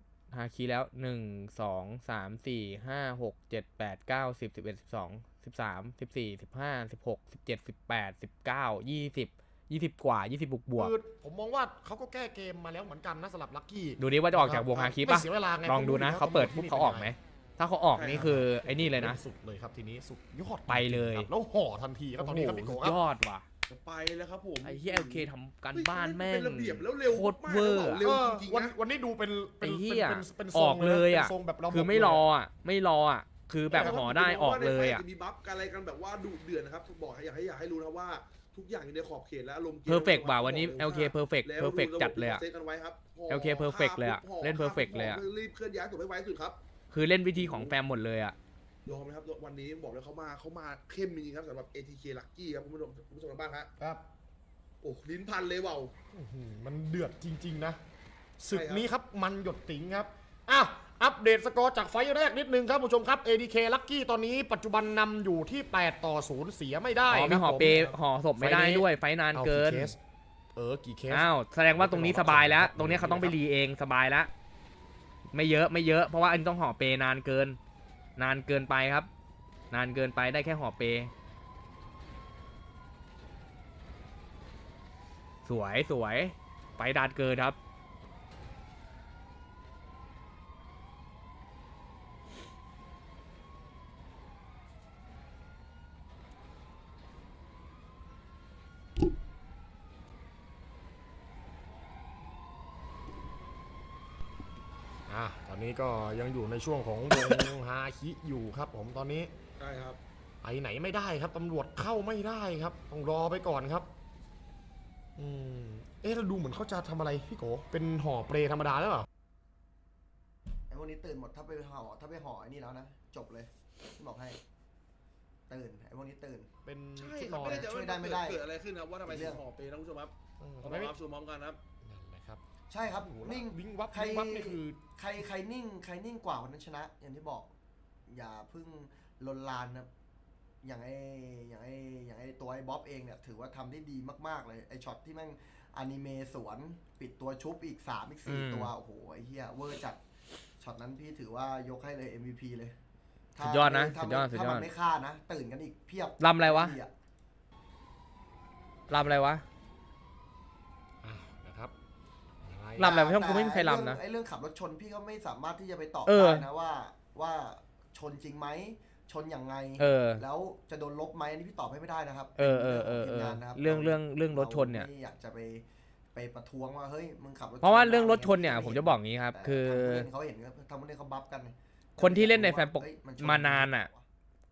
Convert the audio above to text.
ฮาคีแล้วหนึ่งสองสามสี่ห้าหกเจ็ดแปดเก้าสิบสิบเอ็ดสิบสองสิบสามสิบสี่สิบห้าสิบหกสิบเจ็ดสิบแปดสิบเก้ายี่สิบยี่สิบกว่ายี่สิบบวกบวกคือผมมองว่าเขาก็แก้เกมมาแล้วเหมือนกันนะสำหรับลัคกี้ดูดิว่าจะออกจากวงฮาคีปะไม่เสียเวลาไงลองดูนะพระเขาเปิดรู้ปุ๊บอยู่เขาออกไหม ถ้าเขาออกนี่คือไอ้นี่เลยนะ สุดเลยครับทีนี้สุดยอดไปเลย ครับแล้วห่อทันทีครับตอนนี้ครับพี่โกครับยอดว่ะ จะไปแล้วครับผมไอ้เฮียโอเคทำการบ้านแม่ง เป็นระเบียบแล้วเร็วโคตรมากเวอร์ เร็วเออจริงวันๆนะวันนี้ดูเป็นเป็นไอ้เหี้เป็นยเป็นเป็นออกเลยอะ ป็นทรงแบบเราคือไม่รออะ ไม่รออะ คือแบบหอได้ออกเลยอะจะมีบัฟกันอะไรกันแบบว่าดุเดือดนะครับบอกให้อยากให้อยากให้รู้นะว่าทุกอย่างอยู่ในขอบเขตและอารมณ์กม perfect ว่ะวันนี้บอกเลย LK perfect แล้ว perfect ระบบจัดเลยอะที่ขาเซตกันไว้ครับพอ LK perfect เลยอะพอเล่น perfect เลยอะพรีบเคลื่อนย้ายตัวไปไว้สุดครับ คือเล่นวิธีของแฟมหมดเลยอะยอมไหมครับวันนี้บอกเลยเขามาเขามาเข้มจริงๆครับสำหรับ ATK Lucky ครับคุณผู้ชมคุณผู้ชมทางบ้านฮะครับโอ้ลิ้นพันเลยเปล่าอื้อหือมันเดือดจริง ๆ นะศึกใช่ครับนี้ครับมันหยดติ๋งครับอะอัปเดตสกอร์จากไฟล์แรกนิดนึงครับผู้ชมครับ ADK Lucky ตอนนี้ปัจจุบันนำอยู่ที่ 8 ต่อ 0 เสียไม่ได้อ๋อมีครับหอผมเปห่อศพไม่ได้ไฟนี้ด้วยไฟนานเอาเกินคสเออกี่เคส อ้าว แสดงว่าตรงนี้สบายแล้ว ตรงนี้เขาต้องไปรีเองสบายแล้ว ไม่เยอะไม่เยอะเพราะว่าอันนต้องห่อเปนานเกิน นานเกินไปครับ นานเกินไปได้แค่ห่อเป สวยสวยไปดานเกินครับ อะตอนนี้ ก็ยังอยู่ในช่วงของวง ฮาคิอยู่ครับ ผมตอนนี้ใช่ครับ ไปไหนไม่ได้ครับตำรวจเข้าไม่ได้ครับต้องรอไปก่อนครับ อืมเอ๊ะเราดูเหมือนเขาจะทำอะไรพี่โกเป็นห่อเปรธรรมดาแล้วเหรอไอ้พวกนี้ตื่นหมดถ้าไปห่อถ้าไปห่อไอ้นี่แล้วนะ จบเลยบอกให้ ตื่นไอ้พวกนี้ตื่น เป็นใช่ชุดคนรับอน ไม่ได้จะช่วยได้ไม่ได้ เกิดอะไรขึ้นครับว่าทำไมเรื่ถึองงหอเปย์ท่านผู้ชมครับเออขอทำไมไม่ รับซูมพร้อมกันครับ ใช่ครับโอ้โหนิ่งวิ่งวับใครวิ่งวับนี่คือ ใครใครนิ่งใครนิ่งกว่าคนนั้นชนะ อย่างที่บอก อย่าเพึ่งลนลานนะอย่างไออย่างไออย่างไอตัวไอบ๊อบเองเนี่ยถือว่าทำได้ดีมากๆเลยไอช็อตที่แม่งอนิเมะสวนปิดตัวชุบอีกสามอีกสี่อืม ตัวโอ้โหไอเฮียเวอร์จัดช็อตนั้นพี่ถือว่ายกให้เลย MVP เลยถ้าสุดยอดนะถ้าสุดยอดถ้าสุดยอดมันไม่ฆ่านะ ตื่นกันอีกเพียบลำอะไรวะ พี่อลำอะไรวะ อ้าวนะครับยังไง ลำอะไรวะช่องกูไม่มีใครแต่ลำนะไอ้เรื่องขับรถชนพี่ก็ไม่สามารถที่จะไปตอบเออ ได้นะว่า ว่าชนจริงไหมชนอย่างไง เออ แล้วจะโดนลบไหมอันนี้พี่ตอบให้ไม่ได้นะครับเออเออเออป็เอนขอทีมงานนะครับเรื่องเรื่องเรื่องรถชนเนี่ย ไม่อยากจะไปไปประท้วงว่าเฮ้ยมึงขับรถเพราะว่าชนเรื่องรถชนเนี่ยไผมจะบอกงี้ครับ แต่คือ ทางผู้เล่นเขาเห็นครับทางผู้เล่นเขาบัฟกันคนที่เล่นในแฟนปกเฮ้ยช มานานอะ